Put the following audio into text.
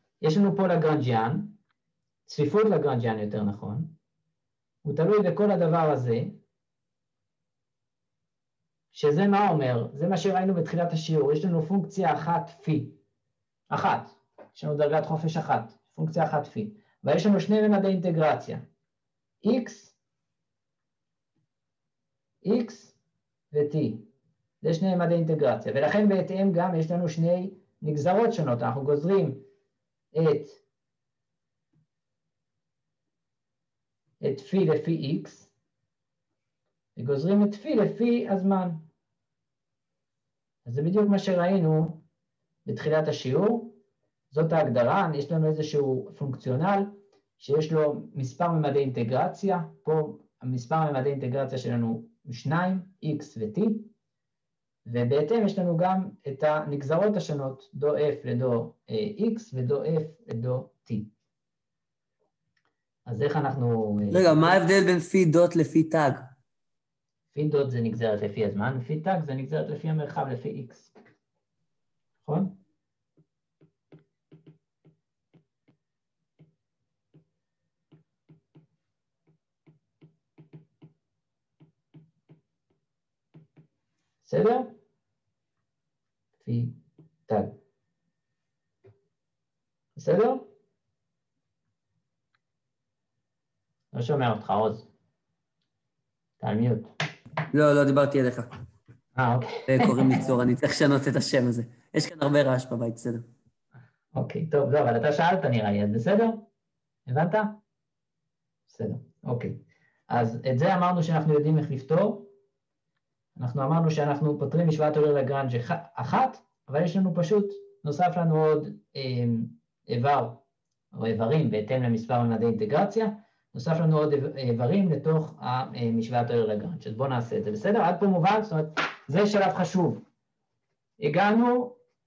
יש לנו פה לגרנג'יאן, צפיפות לגרנג'יאן יותר נכון, הוא תלוי בכל הדבר הזה, שזה מה אומר? זה מה שראינו בתחילת השיעור, יש לנו פונקציה אחת פי, אחת, יש לנו דרגת חופש אחת, פונקציה אחת פי, ויש לנו שני ממדי אינטגרציה, x, x ו-t, זה שני ממדי אינטגרציה, ולכן בהתאם גם יש לנו שני נגזרות שונות, אנחנו גוזרים את, את פי לפי x, וגוזרים את פי לפי הזמן. אז זה בדיוק מה שראינו בתחילת השיעור, זאת ההגדרה, יש לנו איזשהו פונקציונל שיש לו מספר ממדי אינטגרציה, פה המספר ממדי אינטגרציה שלנו הוא 2, x ו-t, ובהתאם יש לנו גם את הנגזרות השונות, דו f לדו אה, x ודו f לדו t. אז איך אנחנו... אה, רגע, מה ההבדל בין פי דוט לפי טאג? פי דוט זה נגזרת לפי הזמן, ופי טאג זה נגזרת לפי המרחב, לפי x. נכון? בסדר? פי טאג. בסדר? לא שומע אותך, עוז. אתה על מיוט. לא, לא דיברתי אליך. אה, אוקיי. אה, קוראים לי צור, אני צריך לשנות את השם הזה. יש כאן הרבה רעש בבית, בסדר. אוקיי, טוב, לא, אבל אתה שאלת נראה לי, אז בסדר? הבנת? בסדר, אוקיי. אז את זה אמרנו שאנחנו יודעים איך לפתור. אנחנו אמרנו שאנחנו פותרים משוואת אולר לגרנג' אח- אחת, אבל יש לנו פשוט, נוסף לנו עוד אה, איבר או איברים בהתאם למספר ממדי אינטגרציה, נוסף לנו עוד איב- איברים לתוך המשוואת אולר לגרנג'. אז בואו נעשה את זה, בסדר? עד פה מובן? זאת אומרת, זה שלב חשוב. הגענו,